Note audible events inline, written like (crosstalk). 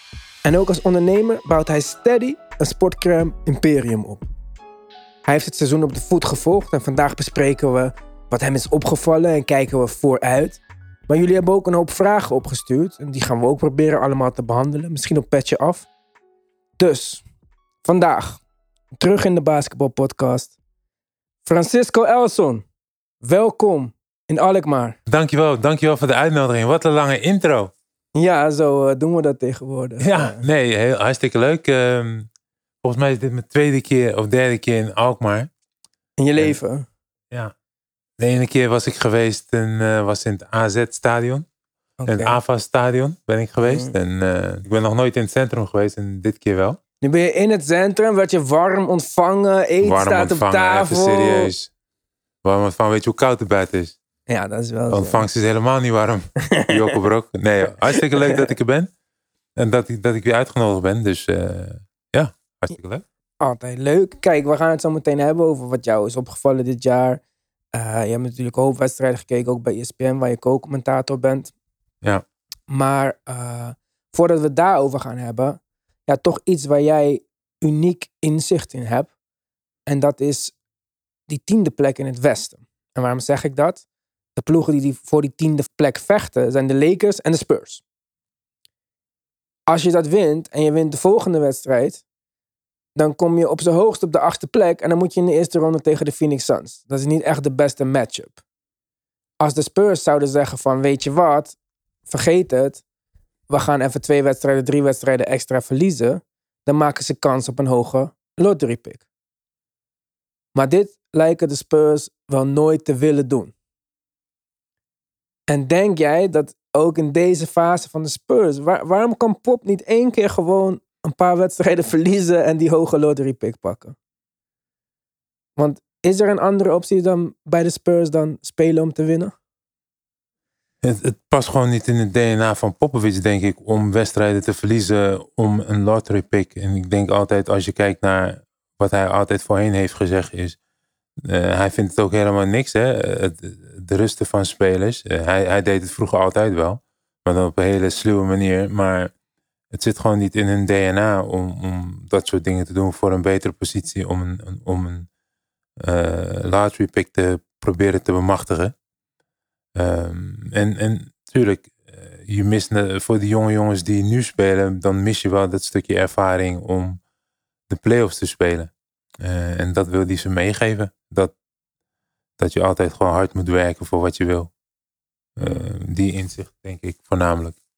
En ook als ondernemer bouwt hij steady een sportcrème imperium op. Hij heeft het seizoen op de voet gevolgd en vandaag bespreken we wat hem is opgevallen en kijken we vooruit. Maar jullie hebben ook een hoop vragen opgestuurd en die gaan we ook proberen allemaal te behandelen. Misschien op petje af. Dus, vandaag, terug in de basketbalpodcast. Francisco Elson, welkom in Alkmaar. Dankjewel, dankjewel voor de uitnodiging. Wat een lange intro. Ja, zo eh, doen we dat tegenwoordig. Ja, nee, heel, hartstikke leuk. Ehm, volgens mij is dit mijn tweede keer of derde keer in Alkmaar. In je leven. Ja. De ene keer was ik geweest en eh, was in het AZ-stadion. In het AVA-stadion ben ik geweest. Mm. En eh, ik ben nog nooit in het centrum geweest en dit keer wel. Nu ben je in het centrum, werd je warm ontvangen, eten Warm staat op ontvangen, tafel. even serieus. Warm ontvangen, weet je hoe koud het buiten is? Ja, dat is wel zo. ontvangst is helemaal niet warm. (laughs) Jokkelbrok. Nee, hartstikke leuk dat ik er ben. En dat ik, dat ik weer uitgenodigd ben. Dus eh, ja, hartstikke leuk. Altijd leuk. Kijk, we gaan het zo meteen hebben over wat jou is opgevallen dit jaar. Eh, je hebt natuurlijk een hoop wedstrijden gekeken, ook bij ESPN, waar je co-commentator bent. Ja. Maar eh, voordat we het daarover gaan hebben, ja, toch iets waar jij uniek inzicht in hebt. En dat is die tiende plek in het Westen. En waarom zeg ik dat? De ploegen die, die voor die tiende plek vechten zijn de Lakers en de Spurs. Als je dat wint en je wint de volgende wedstrijd, dan kom je op zijn hoogst op de achtste plek en dan moet je in de eerste ronde tegen de Phoenix Suns. Dat is niet echt de beste matchup. Als de Spurs zouden zeggen van weet je wat, vergeet het, we gaan even twee wedstrijden, drie wedstrijden extra verliezen, dan maken ze kans op een hoge lottery pick. Maar dit lijken de Spurs wel nooit te willen doen. En denk jij dat ook in deze fase van de Spurs, waar- waarom kan Pop niet één keer gewoon een paar wedstrijden (laughs) verliezen en die hoge lottery pick pakken? Want is er een andere optie dan bij de Spurs dan spelen om te winnen? Het, past gewoon niet in het DNA van Popovic, denk ik, om wedstrijden te verliezen om een lottery pick. En ik denk altijd, als je kijkt naar wat hij altijd voorheen heeft gezegd, is eh, hij vindt het ook helemaal niks, hè? Het, de rusten van spelers. Eh, hij, hij deed het vroeger altijd wel, maar dan op een hele sluwe manier. Maar het zit gewoon niet in hun DNA om, om dat soort dingen te doen voor een betere positie, om een, om een eh pick te proberen te bemachtigen. Ehm, en, en tuurlijk, eh, je mist voor die jonge jongens die nu spelen, dan mis je wel dat stukje ervaring om de play-offs te spelen. En dat wil die ze meegeven. Dat, dat je altijd gewoon hard moet werken voor wat je wil. Eh, die inzicht, denk ik, voornamelijk.